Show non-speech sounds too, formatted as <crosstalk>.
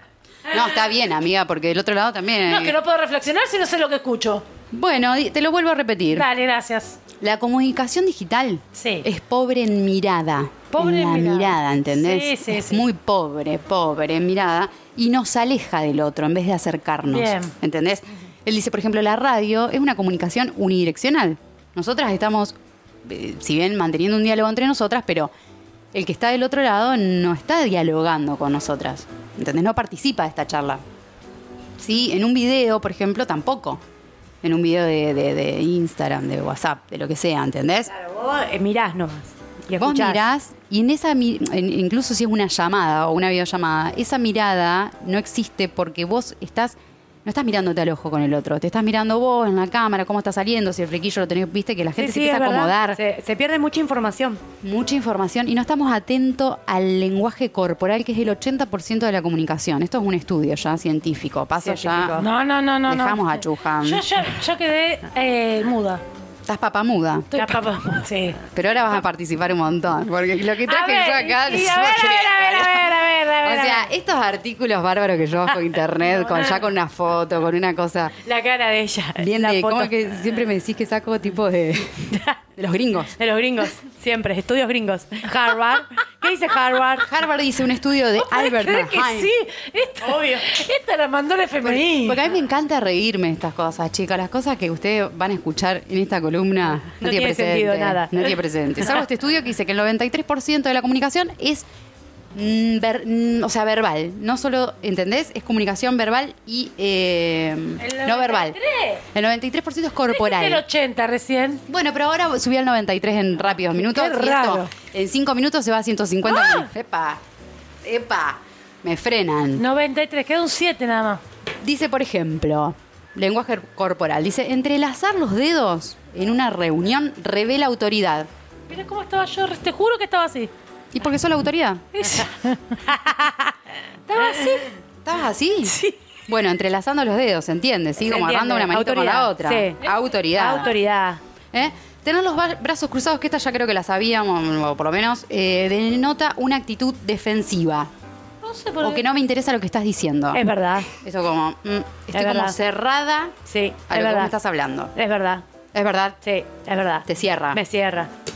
No, está bien, amiga, porque del otro lado también. No, Eh. hay- que no puedo reflexionar si no sé lo que escucho. Bueno, di- te lo vuelvo a repetir. Dale, gracias. La comunicación digital Sí. es pobre en mirada. Pobre en la en mirada. mirada. ¿entendés? Sí, sí, Es sí. muy pobre, pobre en mirada y nos aleja del otro en vez de acercarnos. Bien. ¿Entendés? Él dice, por ejemplo, la radio es una comunicación unidireccional. Nosotras estamos, eh, si bien manteniendo un diálogo entre nosotras, pero el que está del otro lado no está dialogando con nosotras. ¿Entendés? No participa de esta charla. Sí, en un video, por ejemplo, tampoco. En un video de, de- de Instagram, de WhatsApp, de lo que sea, ¿entendés? Claro, vos eh, mirás nomás. Y Vos escuchás. mirás y en esa mi- en- incluso si es una llamada o una videollamada, esa mirada no existe porque vos estás no estás mirándote al ojo con el otro, te estás mirando vos en la cámara, cómo está saliendo, si el flequillo lo tenés, viste que la Sí, gente sí, se es empieza a verdad. acomodar, Se, se pierde mucha información. mucha información y no estamos atentos al lenguaje corporal que es el 80% de la comunicación. Esto es un estudio ya científico, pasa Científico. ya. No, no, no, no. no. Dejamos a Chuján. Yo, yo, yo quedé eh, muda. Estás papamuda. Estoy papá. Sí. Pero ahora vas a participar un montón, porque lo que Ah. A traje ver, yo acá... y- y a ver, a ver, a ver, a ver, a ver, a ver, O a sea, ver. estos artículos bárbaros que yo <laughs> bajo internet, con, ya con una foto, con una cosa La cara de ella. bien la de... foto ¿Cómo es que siempre me decís que saco tipo <laughs> de... de los gringos? De los gringos, siempre. Estudios gringos. Harvard. ¿Qué dice Harvard? Harvard hizo un estudio <laughs> de Albert ¿Crees que Einstein. sí? Esta, Obvio. Esta la mandó el FMI. Porque a mí me encanta reírme de estas cosas, chicas. Las cosas que ustedes van a escuchar en esta columna no, No tiene sentido, nada. No tiene presente. Salvo este estudio que dice que el 93% de la comunicación es, mm, ver- mm, o sea, verbal. No solo, ¿entendés? Es comunicación verbal y eh, El no verbal. 93. El 93% es Dijiste el corporal. 80 recién. Bueno, pero ahora subí al 93 en rápidos minutos. Qué y esto, raro. en 5 minutos se va a 150. Epa, epa, me frenan. 93, queda un 7 nada más. Dice, por ejemplo, lenguaje corporal. Dice, entrelazar los dedos en una reunión revela autoridad. Mira cómo estaba yo, te juro que estaba así. ¿Y porque soy la autoridad? Estaba así. ¿Estabas <laughs> así? Sí. Bueno, entrelazando los dedos, ¿entiendes? Sí, Se como agarrando una entiende. manito con la otra. Autoridad, sí. Autoridad. Autoridad. ¿Eh? Tener los ba- brazos cruzados, que esta ya creo que la sabíamos, o por lo menos, eh, denota una actitud defensiva. No sé por O que no me interesa lo que estás diciendo. Es verdad. Eso como, mm, estoy como Em. verdad. cerrada Sí, a es lo que vos verdad. me estás hablando. Es verdad. Es verdad. Sí, es verdad. Te cierra. Me cierra.